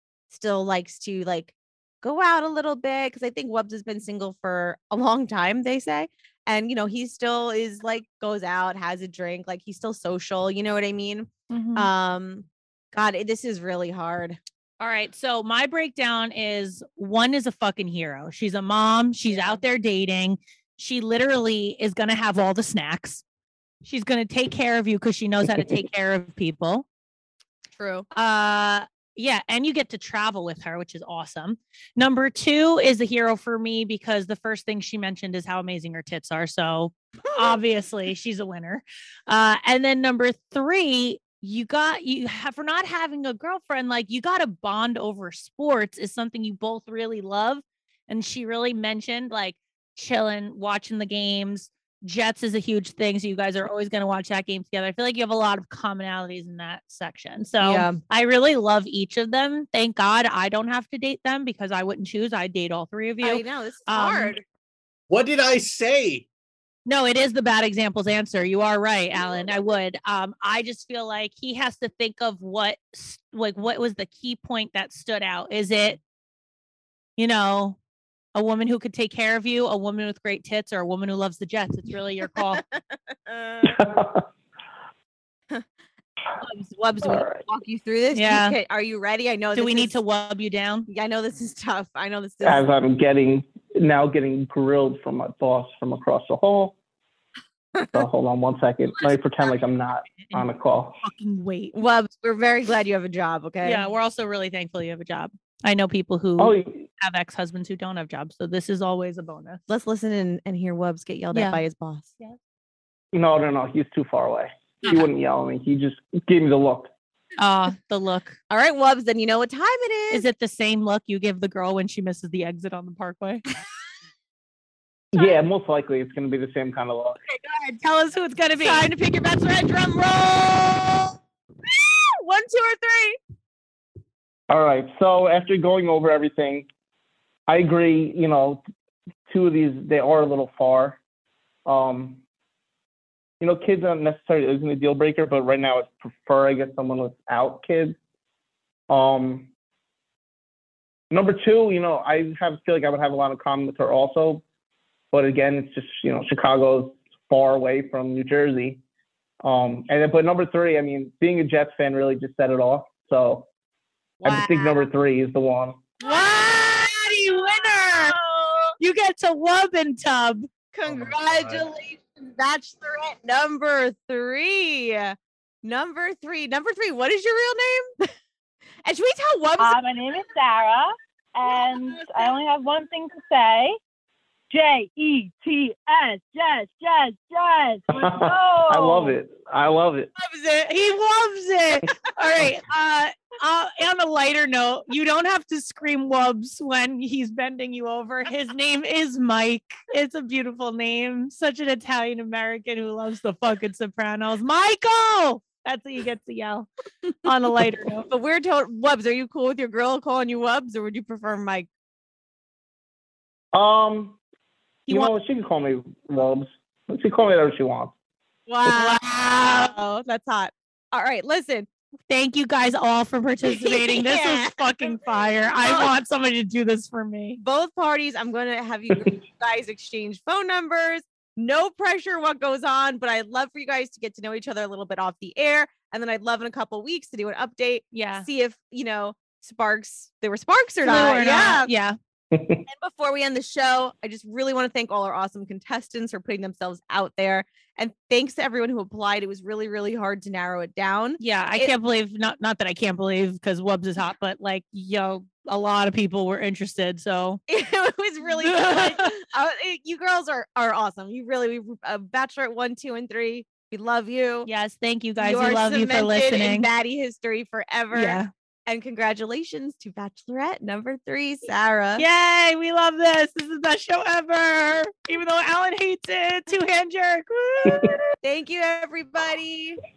still likes to like go out a little bit because I think Webbs has been single for a long time, they say. And you know, he still is like goes out, has a drink, like he's still social, you know what I mean? Mhm. Um God, it- this is really hard. All right. So my breakdown is one is a fucking hero. She's a mom. She's out there dating. She literally is going to have all the snacks. She's going to take care of you because she knows how to take care of people. True. Uh, yeah. And you get to travel with her, which is awesome. Number two is a hero for me because the first thing she mentioned is how amazing her tits are. So obviously she's a winner uh and then number three you got you have for not having a girlfriend like you got to bond over sports is something you both really love and she really mentioned like chilling watching the games jets is a huge thing so you guys are always going to watch that game together i feel like you have a lot of commonalities in that section so Yeah. i really love each of them thank god i don't have to date them because i wouldn't choose i date all three of you I know this is Um, hard. What did I say? no, it is the bad examples answer. You are right, Alan. I would. Um, I just feel like he has to think of what, s- like, what was the key point that stood out? Is it, you know, a woman who could take care of you, a woman with great tits, or a woman who loves the Jets? It's really your call. uh, Wubs, Wubs, we All right. walk you through this. You Yeah. can- are you ready? I know. Do we this need is- to wub you down? I know this is tough. I know this is. As I'm getting now getting grilled from my boss from across the hall. So hold on one second. Let me pretend like I'm not on a call. Fucking wait. Wubs, we're very glad you have a job. Okay. Yeah, we're also really thankful you have a job. I know people who Oh, have ex husbands who don't have jobs, so this is always a bonus. Let's listen and, and hear Wubs get yelled Yeah. at by his boss. No, no, no. He's too far away. He wouldn't yell at me. He just gave me the look. Ah, the look. All right, Wubs, then you know what time it is. Is it the same look you give the girl when she misses the exit on the parkway? Yeah, most likely it's going to be the same kind of look. Tell us who it's gonna be. Ah, Time to pick your bachelorette drum roll. one, two, or three? All right. So after going over everything, I agree. You know, two of these they are a little far. Um, you know, kids aren't necessarily isn't a deal breaker, but right now I prefer I guess someone without kids. Um, number two, you know, I have feel like I would have a lot of common with her also, but again, it's just you know Chicago's far away from New Jersey. Um, and then, but number three, I mean, being a Jets fan really just set it off. So I just think number three is the one. What winner! You get to wub and tub. Congratulations, Bachelorette number three. Number three. Number three. What is your real name? and should we tell Wubs? Uh, my name is Sarah, and I only have one thing to say. J E T S, Jess, Jess, Jess. Let's go. I love it. I love it. loves it. He loves it. All right. Uh, uh, on a lighter note, you don't have to scream wubs when he's bending you over. His name is Mike. It's a beautiful name. Such an Italian American who loves the fucking Sopranos. Michael. That's what you get to yell. On a lighter note, but we're told Wubs. Are you cool with your girl calling you Wubs, or would you prefer Mike? Um, He you know, she can call me Robs. She can call me whatever she wants. Wow. Oh, that's hot. All right, listen. Thank you guys all for participating. This Yeah. Oh. is fucking fire. I want somebody to do this for me. Both parties. I'm gonna have you guys exchange phone numbers. No pressure what goes on, but I'd love for you guys to get to know each other a little bit off the air, and then I'd love in a couple weeks to do an update. Yeah. see if you know sparks there were sparks or Blue not. or yeah. not. Yeah. And before we end the show, I just really want to thank all our awesome contestants for putting themselves out there. And thanks to everyone who applied. It was really, really hard to narrow it down. Yeah, I It- can't believe not not that I can't believe because Wubs is hot, but like yo, a lot of people were interested. So It was really fun. Uh, it- you girls are are awesome. You really we uh, Bachelorette one, two, and three. We love you. yes, thank you guys. You We are love you for cemented In listening. Maddie history forever. Yeah. And congratulations to Bachelorette number three, Sarah. Yay, we love this. This is the best show ever. Even though Alan hates it. Two hand jerk. Woo! Thank you, everybody.